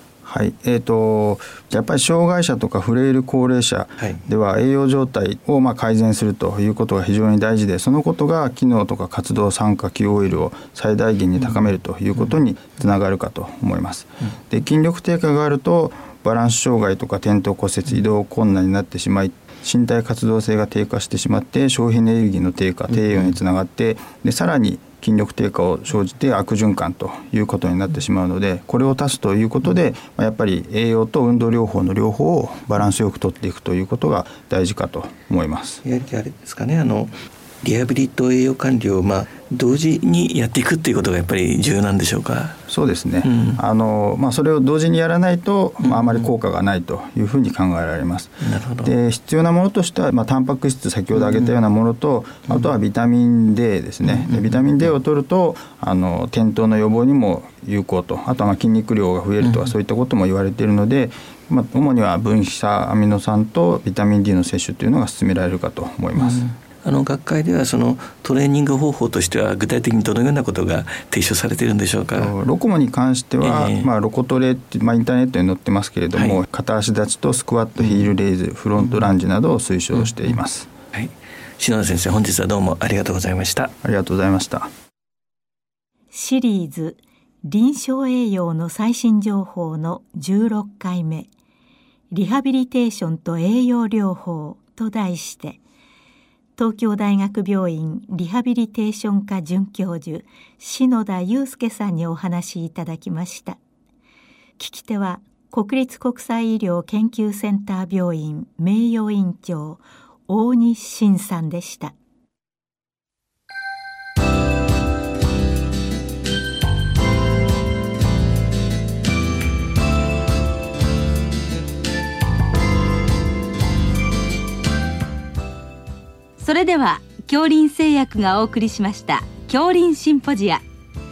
はいえーと、やっぱり障害者とかフレイル高齢者では栄養状態をまあ改善するということが非常に大事でそのことが機能とか活動酸化 Q オイルを最大限に高めるということにつながるかと思います。で筋力低下があるとバランス障害とか転倒骨折移動困難になってしまい身体活動性が低下してしまって消費エネルギーの低下低栄養につながってでさらに筋力低下を生じて悪循環ということになってしまうのでこれを足すということでやっぱり栄養と運動療法の両方をバランスよくとっていくということが大事かと思います。やあれですかねあのリハビリと栄養管理をまあ同時にやっていくっていうことがやっぱり重要なんでしょうか？そうですね。うん、あのまあそれを同時にやらないと、まああまり効果がないというふうに考えられます。なるほど。で必要なものとしてはまあタンパク質先ほど挙げたようなものと、うん、あとはビタミン D ですね。でビタミン D を取るとあの転倒の予防にも有効と、あとはまあ筋肉量が増えるとかそういったことも言われているので。まあ、主には分子差アミノ酸とビタミン D の摂取というのが進められるかと思います。うんあの学会ではそのトレーニング方法としては具体的にどのようなことが提唱されているんでしょうか？ロコモに関しては、えー、まあ、ロコトレって、まあ、インターネットに載ってますけれども、はい、片足立ちとスクワットヒールレイズ、フロントランジなどを推奨しています、はい、篠田先生本日はどうもありがとうございました。ありがとうございました。シリーズ臨床栄養の最新情報の16回目。リハビリテーションと栄養療法と題して東京大学病院リハビリテーション科准教授篠田祐介さんにお話しいただきました。聞き手は国立国際医療研究センター病院名誉院長大西晋さんでした。れでは恐林製薬がお送りしました恐林シンポジア。